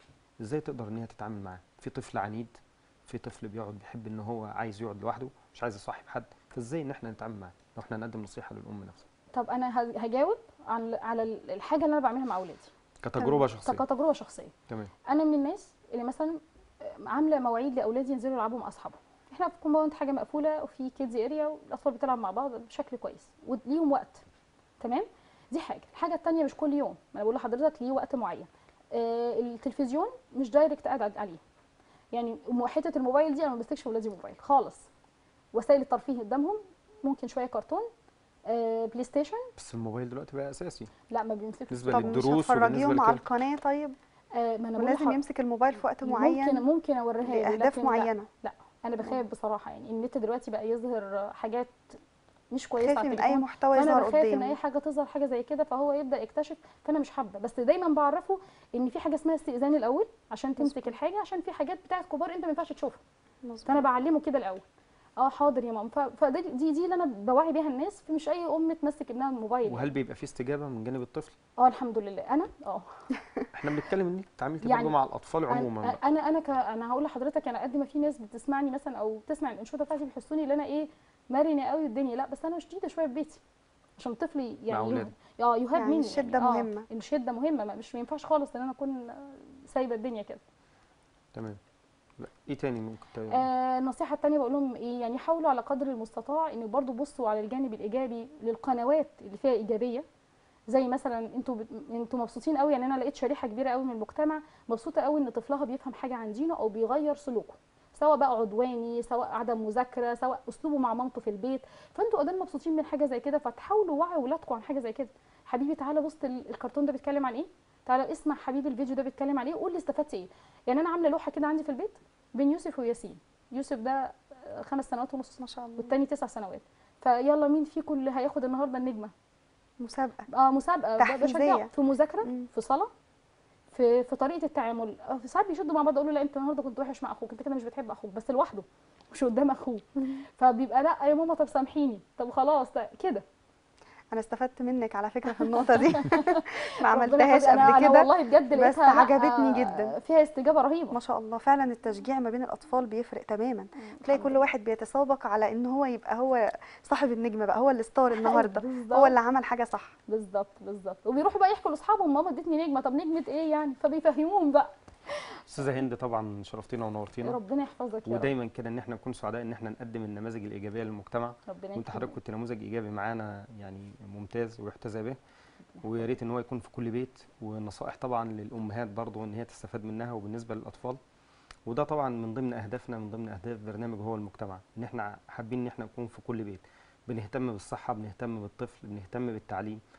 إزاي تقدر إن هي تتعامل معاه؟ في طفل عنيد في طفل بيقعد بيحب إن هو عايز يقعد لوحده مش عايز يصاحب حد. فإزاي إن إحنا نتعامل معاه؟ لو إحنا نقدم نصيحة للأم نفسها. طب أنا هجاوب على على الحاجة اللي أنا بعملها مع أولادي. كتجربة شخصية. كتجربة شخصية. تمام. أنا من الناس اللي مثلا عاملة مواعيد لأولادي ينزلوا يلعبوا مع أصحابهم. إحنا في كومباوند حاجة مقفولة وفي كيدز اريا والأطفال بتلعب مع بعض بشكل كويس وليهم وقت. تمام؟ دي حاجة. الحاجة الثانية مش كل يوم. ما أنا بقول لحضرتك ليه وقت معين. آه التلفزيون مش دايركت قاعد عليه. يعني حتة الموبايل دي أنا ما بمسكش ولادي موبايل. خالص. وسائل الترفيه قدامهم. ممكن شوية كرتون. آه بلاي ستيشن بس الموبايل دلوقتي بقى أساسي. لا ما بيمسكش. بالنسبة طب مش للدروس وبالنسبة هتفرجيهم على القناة طيب؟ آه ما أنا ولازم يمسك الموبايل في وقت معين ممكن ممكن أوريها له لأهداف لكن لا. معينة. لا أنا بخاف بصراحة يعني النت دلوقتي بقى يظهر حاجات مش كويسة على من أي محتوى يظهر بخاف إن أي حاجة تظهر حاجة زي كده فهو يبدأ يكتشف فأنا مش حابة. بس دايما بعرفه إن في حاجة اسمها استئذان الأول عشان تمسك الحاجة عشان في حاجات بتاعت كبار أنت ما ينفعش تشوفها. مظبوط. فأنا بعلمه كده الأول. آه حاضر يا ماما. فدي دي, دي اللي أنا بوعي بيها الناس. في مش أي أم تمسك ابنها الموبايل. وهل بيبقى في استجابة من جانب الطفل؟ آه الحمد لله. أنا؟ آه. إحنا بنتكلم إن أنت اتعاملتي يعني مع الأطفال عموما أنا بقى. أنا أنا, ك... أنا هقول لحضرتك أنا قد ما في ناس بتسمعني مثلا أو بتسمع الإنشودة بتاعتي بيحسوني إن أنا إيه مرنة قوي الدنيا. لأ بس أنا شديدة شوية في بيتي عشان الطفل يعني. آه يهاب يعني مني. الشدة آه، مهمة. الشده مهمة. ما- مش ما ينفعش خالص إن أنا أكون سايبة الدنيا كده. تمام. إيه تاني ممكن ت... آه النصيحه الثانية بقول لهم إيه يعني حاولوا على قدر المستطاع إن برضو بصوا على الجانب الإيجابي للقنوات اللي فيها إيجابية. زي مثلا أنتوا بت... أنتوا مبسوطين قوي يعني أنا لقيت شريحة كبيرة قوي من المجتمع مبسوطة قوي إن طفلها بيفهم حاجة عن دينه أو بيغير سلوكه. سواء بقى عدواني سواء عدم مذاكرة سواء أسلوبه مع مامته في البيت. فأنتوا قدام مبسوطين من حاجة زي كده فتحاولوا وعي ولادكم عن حاجة زي كده. حبيبي تعالى بص ال- الكرتون ده بيتكلم عن إيه؟ تعالى اسمع حبيبي الفيديو ده بيتكلم عن إيه؟ وقول لي استفدت إيه. يعني أنا عاملة لوحة كده عندي في البيت. بين يوسف وياسين. يوسف ده آه، خمس سنوات ونص ما شاء الله. والتاني تسع سنوات. فيلا مين فيكم اللي هياخد النهارده النجمة؟ مسابقة. آه مسابقة. تحفيزية. في مذاكرة مم. في صلاة في في طريقة التعامل. آه، في ساعات بيشدوا مع بعض يقولوا لا انت النهارده كنت وحش مع أخوك انت كده مش بتحب أخوك بس لوحده مش قدام أخوه. فبيبقى لا يا ماما طب سامحيني. طب خلاص ده كده. أنا استفدت منك على فكرة في النقطة دي. ما عملتهاش قبل كده والله بجد بس عجبتني جدا. فيها استجابة رهيبة. ما شاء الله فعلا التشجيع ما بين الأطفال بيفرق تماما. تلاقي كل واحد بيتسابق على إن هو يبقى هو صاحب النجمة بقى هو اللي ستار النهارده. بالظبط. هو اللي عمل حاجة صح. بالظبط بالظبط. وبيروحوا بقى يحكوا لأصحابهم ماما ادتني نجمة طب نجمة إيه يعني؟ فبيفهموهم بقى. أستاذة هند طبعا شرفتينا ونورتينا. ربنا يحفظك ودايما كده إن إحنا نكون سعداء إن إحنا نقدم النماذج الإيجابية للمجتمع. ربنا وأنت. حضرتك كنت نموذج إيجابي معانا يعني ممتاز ويحتذى به. ويا ريت إن هو يكون في كل بيت. والنصائح طبعا للأمهات برضو إن هي تستفاد منها وبالنسبة للأطفال. وده طبعا من ضمن أهدافنا من ضمن أهداف برنامج هو المجتمع. إن إحنا حابين إن إحنا نكون في كل بيت. بنهتم بالصحة بنهتم بالطفل بنهتم بالتعليم.